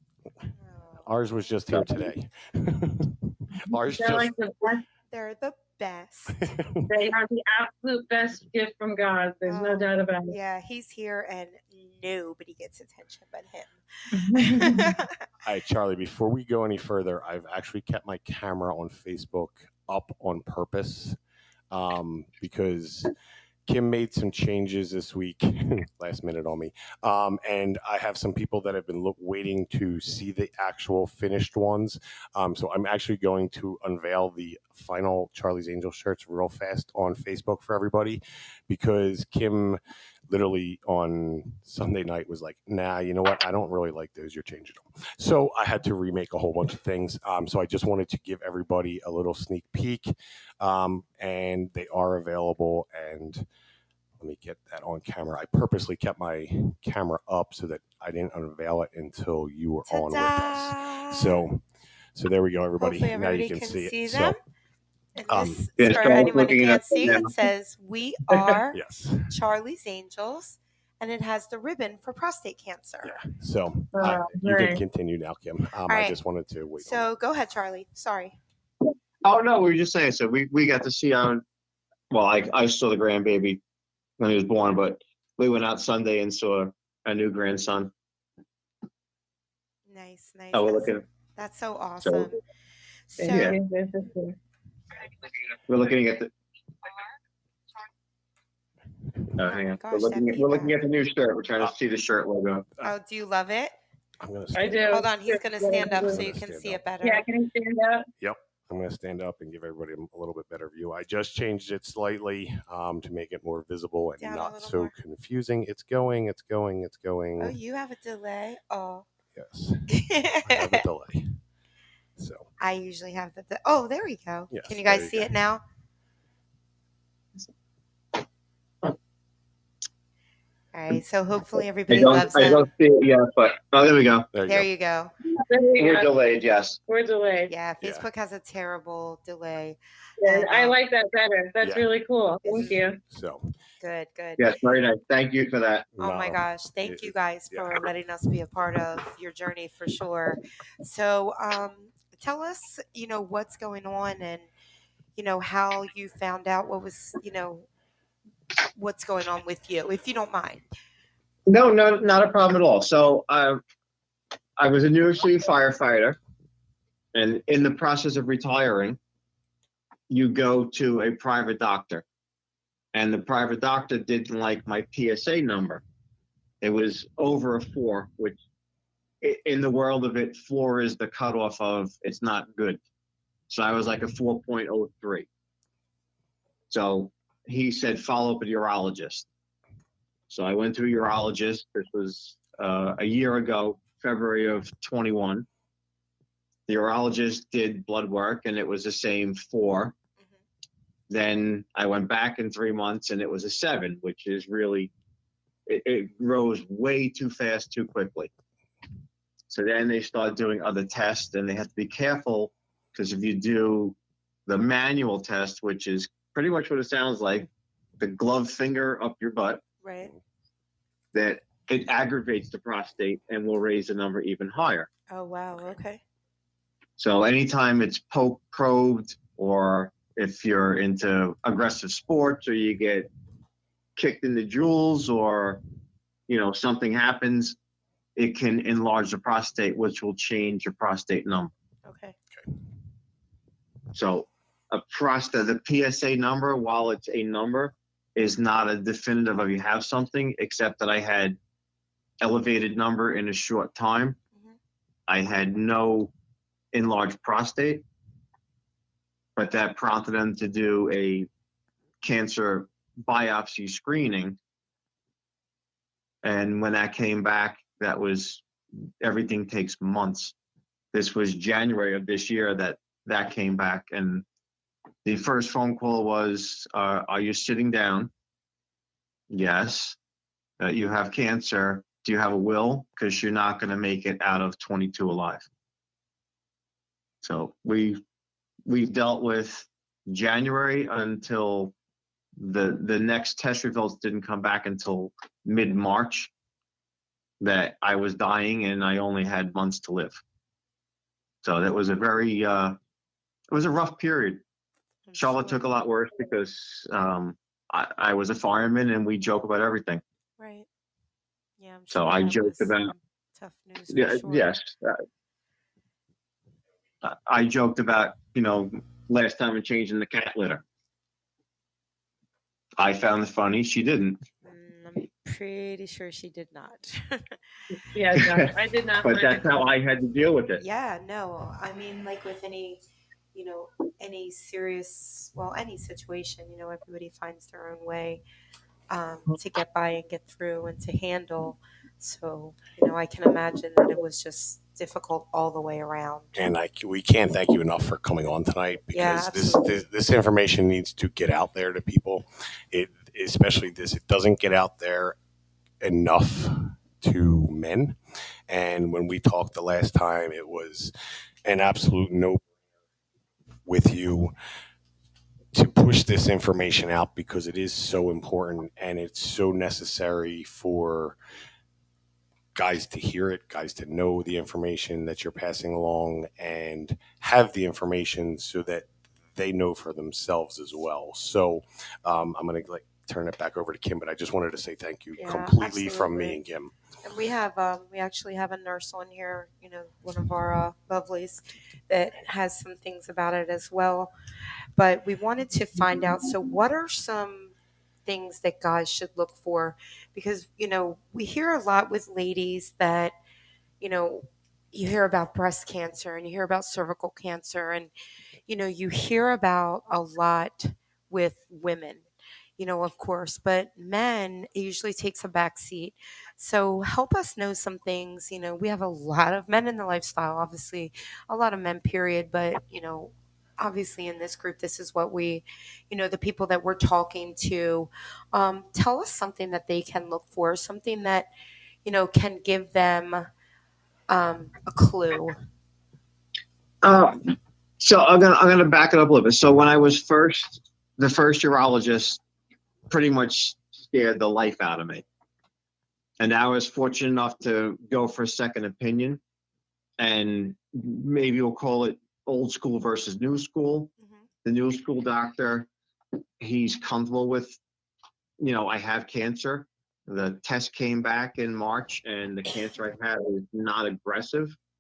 Ours was just here today. Ours They're just. like the best. They're the best. They are the absolute best gift from God. There's Oh. no doubt about it. Yeah, he's here and nobody gets attention but him. All right, Charlie, before we go any further, I've actually kept my camera on Facebook up on purpose um, because Kim made some changes this week, last minute on me. Um, and I have some people that have been look, waiting to see the actual finished ones. Um, so I'm actually going to unveil the final Charlie's Angel shirts real fast on Facebook for everybody because Kim literally on Sunday night was like, nah, you know what? I don't really like those. You're changing them. So I had to remake a whole bunch of things. Um, so I just wanted to give everybody a little sneak peek. Um, and they are available. And let me get that on camera. I purposely kept my camera up so that I didn't unveil it until you were on with us. So, so there we go, everybody. Hopefully now you everybody can, see, it. them. So, um, this, Yes, for anyone who can't see, them. it says "We are yes, Charlie's Angels," and it has the ribbon for prostate cancer. yeah. So uh, Wow, you can continue now, Kim. Um, I just wanted to wait. on So go ahead, Charlie. Sorry. Oh no, we were just saying. So we, we got to see on. Well, I I saw the grandbaby when he was born, but we went out Sunday and saw a new grandson. Nice, nice. Oh, we're That's, looking. that's so awesome. So, Yeah. This is cool. We're looking at the. Oh hang on. gosh, we're looking at we're looking at the new shirt. We're trying to see the shirt logo. oh, do you love it? I'm gonna. I Stand do. Up. Hold on, he's gonna stand up so you can stand see up. it better. Yeah, can you stand up? Yep. I'm going to stand up and give everybody a little bit better view. I just changed it slightly um, to make it more visible and Down a not little so more. confusing. It's going. It's going. It's going. Oh, you have a delay. Oh. yes, I have a delay. So I usually have the. the oh, there we go. Yes, Can you guys you see go. it now? All right. So hopefully everybody don't, loves I don't see it yet, but oh, there we go. There you There go. you go. There we We're delayed. Yes. We're delayed. Yeah, Yeah. Facebook has a terrible delay. And And, I um, like that better. That's Yeah. really cool. Thank you. So, Good, good. Yes. Very nice. Thank you for that. Oh my gosh. Thank it- you guys yeah. for letting us be a part of your journey for sure. So, um, tell us, you know, what's going on and, you know, how you found out what was, you know, what's going on with you, if you don't mind. No, no, not a problem at all. So, um, I was a New York City firefighter, and in the process of retiring, you go to a private doctor, and the private doctor didn't like my PSA number. It was over a four, which in the world of it, four is the cutoff of it's not good. So I was like a 4.03. So he said, follow up with a urologist. So I went to a urologist. This was uh, a year ago, February of 21. The urologist did blood work and it was the same 4 Then I went back in three months and it was a seven, which is really, it, it rose way too fast, too quickly. So then they start doing other tests and they have to be careful because if you do the manual test, which is pretty much what it sounds like, the glove finger up your butt, Right. that it aggravates the prostate and will raise the number even higher. Oh, wow. Okay. So anytime it's poked, probed, or if you're into aggressive sports or you get kicked in the jewels or you know something happens, it can enlarge the prostate, which will change your prostate number. Okay. So a prostate, the PSA number, while it's a number, is not a definitive of you have something, except that I had elevated number in a short time. Mhm. I had no enlarged prostate, but that prompted them to do a cancer biopsy screening. And when that came back, that was everything takes months. This was January of this year that that came back, and the first phone call was, uh, "Are you sitting down?" Yes. Uh, you have cancer. Do you have a will? Because you're not going to make it out of 22 alive. So we we've dealt with January until the the next test results didn't come back until mid March. That I was dying and I only had months to live. So that was a very uh, it was a rough period. Charlotte took a lot worse because um, I, I was a fireman and we joke about everything. Right. Yeah. I'm So I joked about- tough news. Yeah, sure. yes. Uh, I joked about, you know, last time I changed in changing the cat litter. I found it funny. She didn't. I'm pretty sure she did not. Yeah, no, I did not. But that's how I had to deal with it. yeah, no. I mean, like with any, you know, any serious, well, any situation, you know, everybody finds their own way um, to get by and get through and to handle. So, you know, I can imagine that it was just difficult all the way around. and I, we can't thank you enough for coming on tonight Yeah, because this, this this information needs to get out there to people. It especially this it doesn't get out there enough to men. And when we talked the last time, it was an absolute no with you to push this information out because it is so important and it's so necessary for guys to hear it, guys to know the information that you're passing along and have the information so that they know for themselves as well. So um, I'm going to like turn it back over to Kim, but I just wanted to say thank you Yeah, completely from absolutely. me and Kim. And we have, um, we actually have a nurse on here, you know, one of our uh, lovelies that has some things about it as well. But we wanted to find out so, what are some things that guys should look for? Because, you know, we hear a lot with ladies that, you know, you hear about breast cancer and you hear about cervical cancer, and, you know, you hear about a lot with women. You know, of course, but men it usually takes a back seat. So help us know some things. You know, we have a lot of men in the lifestyle, obviously, a lot of men, period. But you know, obviously in this group, this is what we, you know, the people that we're talking to, um, tell us something that they can look for, something that, you know, can give them um, a clue. Uh, so I'm gonna I'm gonna back it up a little bit. So when I was first the first urologist, pretty much scared the life out of me, and I was fortunate enough to go for a second opinion, and maybe we'll call it old school versus new school. Mm-hmm. The new school doctor, he's comfortable with, you know, I have cancer. The test came back in March, and the cancer I had is not aggressive.